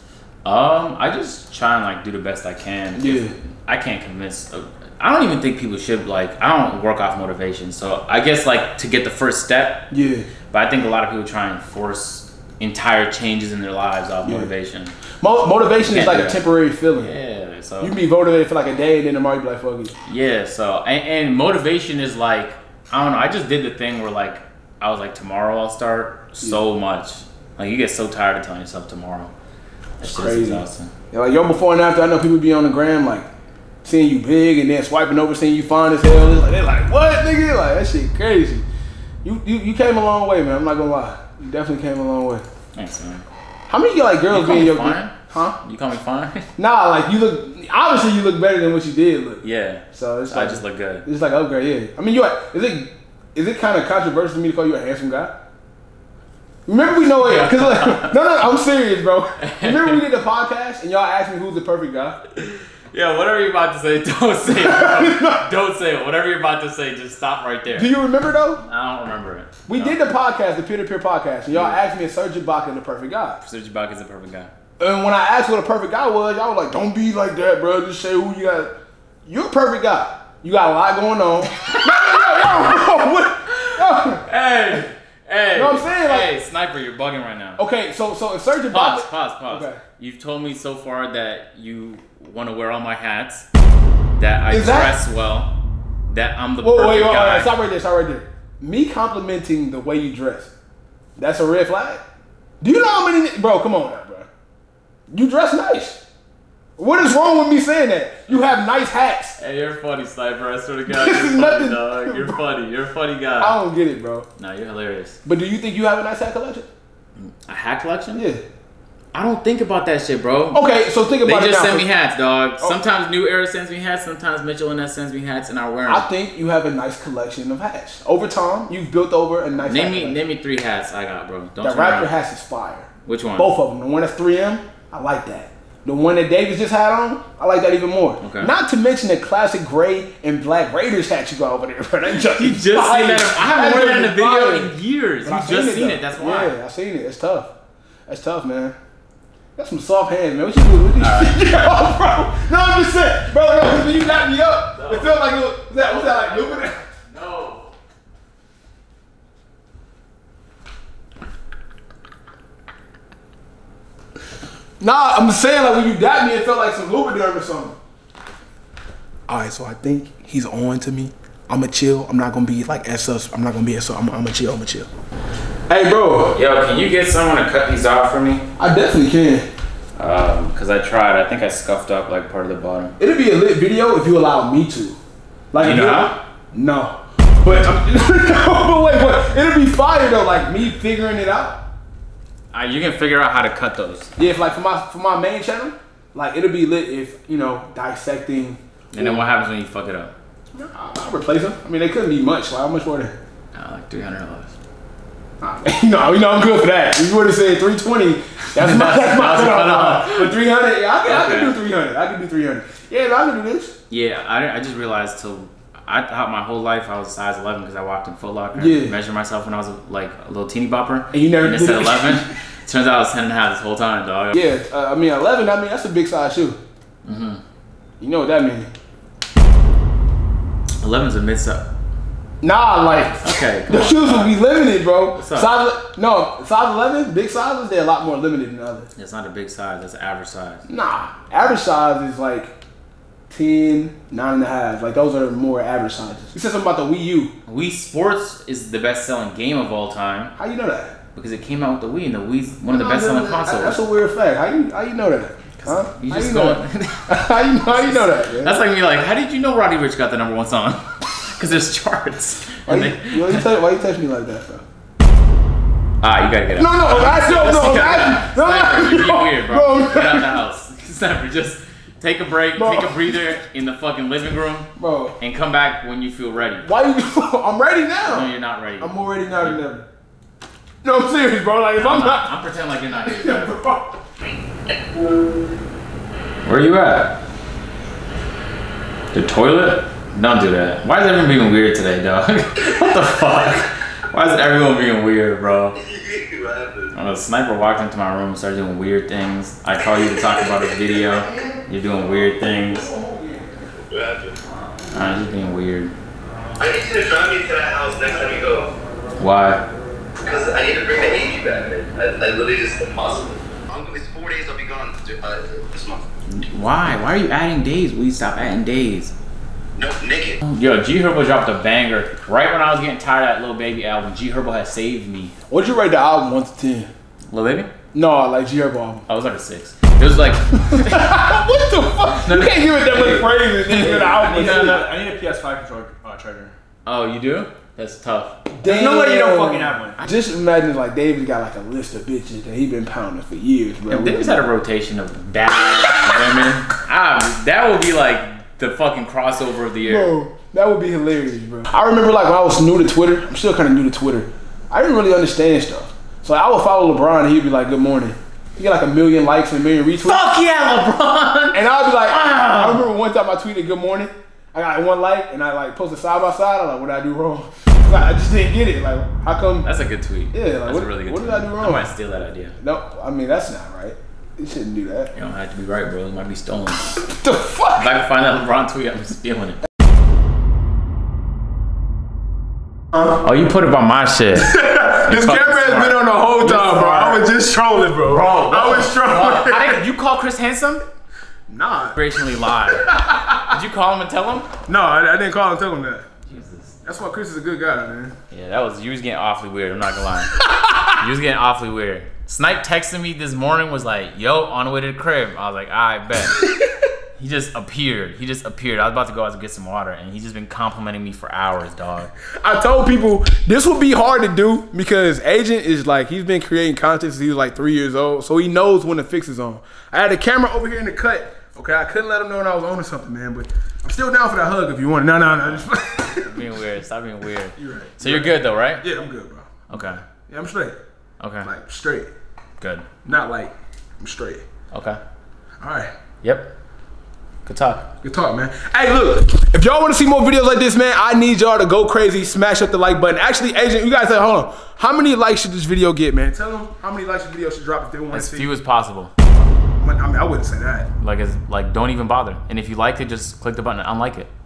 Um, I just try and like do the best I can. Yeah. I can't convince. uh, I don't even think people should like. I don't work off motivation, so I guess like to get the first step. Yeah. But I think a lot of people try and force entire changes in their lives off motivation. Mo- motivation is like a temporary feeling. Yeah. So You be motivated for like a day and then tomorrow you be like, fuck it. Yeah, so and, and motivation is like I don't know. I just did the thing where like I was like tomorrow I'll start so much. Like you get so tired of telling yourself tomorrow. That shit crazy. exhausting. Yeah, like your before and after, I know people be on the gram like seeing you big and then swiping over seeing you fine as hell. It's like, they're like, what nigga? Like that shit crazy. You, you you came a long way, man. I'm not gonna lie. You definitely came a long way. Thanks, man. How many like girls You be in your fine? Huh? You call me fine? Nah, like you look obviously you look better than what you did look. yeah. So it's I like just look good. it's like upgrade, yeah. I mean you are- is it is it kind of controversial for me to call you a handsome guy? Remember we know it because like, no no I'm serious bro. Remember we did the podcast and y'all asked me who's the perfect guy? Yeah, whatever you're about to say, don't say it. bro. don't say it. Whatever you're about to say, just stop right there. Do you remember though? I don't remember it. We No. did the podcast, the peer to peer podcast, and y'all asked me if Serge Ibaka is the perfect guy. Serge Ibaka's the perfect guy. And when I asked what a perfect guy was, y'all was like, "Don't be like that, bro. Just say who you got. You're a perfect guy. You got a lot going on." Hey, hey, Hey, You know what I'm saying? Like- hey, sniper, you're bugging right now. Okay, so so if Serge Pause, pause, pause. Okay. You've told me so far that you want to wear all my hats, that I Is that- dress well, that I'm the whoa, perfect wait, wait, guy. wait, stop right there, stop right there. Me complimenting the way you dress, that's a red flag. Do you know how many, bro? Come on now. You dress nice. What is wrong with me saying that? You have nice hats. Hey, you're funny, sniper. I swear to God, This you're funny, nothing- dog. You're funny. You're a funny guy. I don't get it, bro. No, you're hilarious. But do you think you have a nice hat collection? A hat collection? Yeah. I don't think about that shit, bro. Okay, so think They about it just now. send me hats, dog. Oh. Sometimes New Era sends me hats. Sometimes Mitchell and that sends me hats, and I wear them. I think you have a nice collection of hats. Over time, you've built over a nice. name hat me, collection. name me three hats I got, bro. Don't The around. hats is fire. Which one? Both of them. The one that's 3M, I like that. The one that Davis just had on, I like that even more. Okay. Not to mention the classic gray and black Raiders hat you got over there, bro. That junk You just fire. seen that? I haven't worn that in a video fire. in years. You I just seen though. it. That's why. Yeah, I seen it. It's tough. That's tough, man. Got some soft hands, man. What you do? What you Yo, bro. No, I'm just saying, bro. No, when you got me up, it felt like it was, was that was that like moving? No. Nah, I'm saying like when you got me, it felt like some lubriderm or something. All right, so I think he's on to me. I'ma chill. I'm not gonna be like S us. I'm not gonna be S. I'm, I'm gonna chill. I'm gonna chill. Hey, bro. Yo, can you get someone to cut these off for me? I definitely can. Um, cause I tried. I think I scuffed up like part of the bottom. It'll be a lit video if you allow me to. Like, You know how? No. But, um, but wait, what? It'll be fire though. Like me figuring it out. Uh, you can figure out how to cut those. Yeah, if like for my for my main channel, like it'll be lit if you know dissecting. And then what happens when you fuck it up? I'll, I'll replace them. I mean, they couldn't be much. Like how much were they? Uh, like three hundred dollars. no, you know I'm good for that. If you would have said 320, that's my that's my That's a cutoff. cutoff. But 300, yeah, I can, I can do 300. I can do 300. Yeah, I can do this. Yeah, I, I just realized till I thought my whole life I was size 11 because I walked in Foot Locker Yeah. measured myself when I was like a little teeny bopper. And you never and it did said 11. Turns out I was 10 and a half this whole time, dog. Yeah, uh, I mean 11. I mean that's a big size shoe. Mm-hmm. You know what that means? 11's a mid size. Nah, like Okay, the shoes will be limited, bro. Size no size 11, big sizes they're a lot more limited than others. It's not a big size, it's average size. Nah, average size is like 10, 9 and a half. Like those are more average sizes. You said something about the Wii U. Wii Sports is the best selling game of all time How you know that? Because it came out with the Wii and the Wii's one of the No, best selling that- That's a weird fact. How you how you know that? Huh? You how just you know that? how you how you know that? Man? That's like me, like, how did you know Roddy Ricch got the number one song? Because there's charts. Why you, they- why you touch, why you touch me like that, bro? ah, you gotta get out. No, no, I no, no, I, no, Sniper, you're being no, weird, bro. bro. Get out of the house. Sniper, just take a break, Bro. take a breather in the fucking living room, Bro, and come back when you feel ready. why you? I'm ready now. No, you're not ready. I'm more ready now than ever. No, I'm serious, bro. Like if I'm, I'm, not, not, I'm pretending like you're not here. bro, Where you at? The toilet? Don't do that. Why is everyone being weird today, dog? what the fuck? Why is everyone being weird, bro? The sniper walked into my room and started doing weird things. I call you to talk about a video. You're doing weird things. Alright, just being weird. I need you to drive me to that house next time you go. Why? Because I need to bring the AG back, man. I, I literally just impossible. I'm, it's four days I'll be gone uh, this month. Why? Why are you adding days? Will you stop adding days? No, naked. Yo, G Herbo dropped a banger right when I was getting tired of that Lil Baby album. G Herbo has saved me. What'd you rate the album one to ten? Lil Baby? No, like G Herbo album. I was like a six. It was like what the fuck? You can't give it that much praise and then give it album. No, no. I need a PS5 controller uh, charger. Oh, you do? That's tough. There's no way you don't fucking have one. Just imagine like David got like a list of bitches that he been pounding for years, bro. If they just had a rotation of bad women, ah, that would be like the fucking crossover of the year. Bro, that would be hilarious, bro. I remember like when I was new to Twitter. I'm still kind of new to Twitter. I didn't really understand stuff. So I would follow LeBron and he'd be like, "Good morning." He get like a million likes and a million retweets. Fuck yeah, LeBron! And I'd be like, Ah. I remember one time I tweeted "Good morning." I got one like and I like posted side by side. I'm like, what did I do wrong? I I just didn't get it. Like, how come? That's a good tweet. Yeah, like, That's what- a really good what did. I do wrong? I might steal that idea. no, I mean that's not right. You shouldn't do that. You don't have to be right, bro. It might be stolen. if the fuck? If I can find that LeBron tweet, I'm stealing it. Oh, you put it on my shit. this camera has been on the whole time, bro. I was just trolling, bro. Bro, I was trolling. How did you call Chris handsome? Nah, Operationally lied. Did you call him and tell him? no, I, I didn't call him and tell him that. Jesus. That's why Chris is a good guy, man. Yeah, that was you was getting awfully weird. I'm not gonna lie. you was getting awfully weird. Snipe texted me this morning was like, "Yo, on the way to the crib." I was like, "I bet." he just appeared. He just appeared. I was about to go out to get some water, and he's just been complimenting me for hours, dog. I told people this would be hard to do because Agent is like he's been creating content since he was like three years old, so he knows when the fix is on. I had a camera over here in the cut. Okay, I couldn't let him know when I was on or something, man. But I'm still down for that hug if you want. No, no, no. Just Being weird. Stop being weird. You're right. So you're good though, right? yeah, I'm good, bro. Okay. Yeah, I'm straight. Okay. Like straight, Good. not like I'm straight. Okay. All right. Yep. Good talk. Good talk, man. Hey, look, if y'all want to see more videos like this, man, I need y'all to go crazy, smash up the like button. Actually, Agent, you guys say, hold on. How many likes should this video get, man? Tell them how many likes the video should drop if they want to see. As few as possible. I mean, I wouldn't say that. Like, it's like don't even bother. And if you liked it, just click the button and unlike it.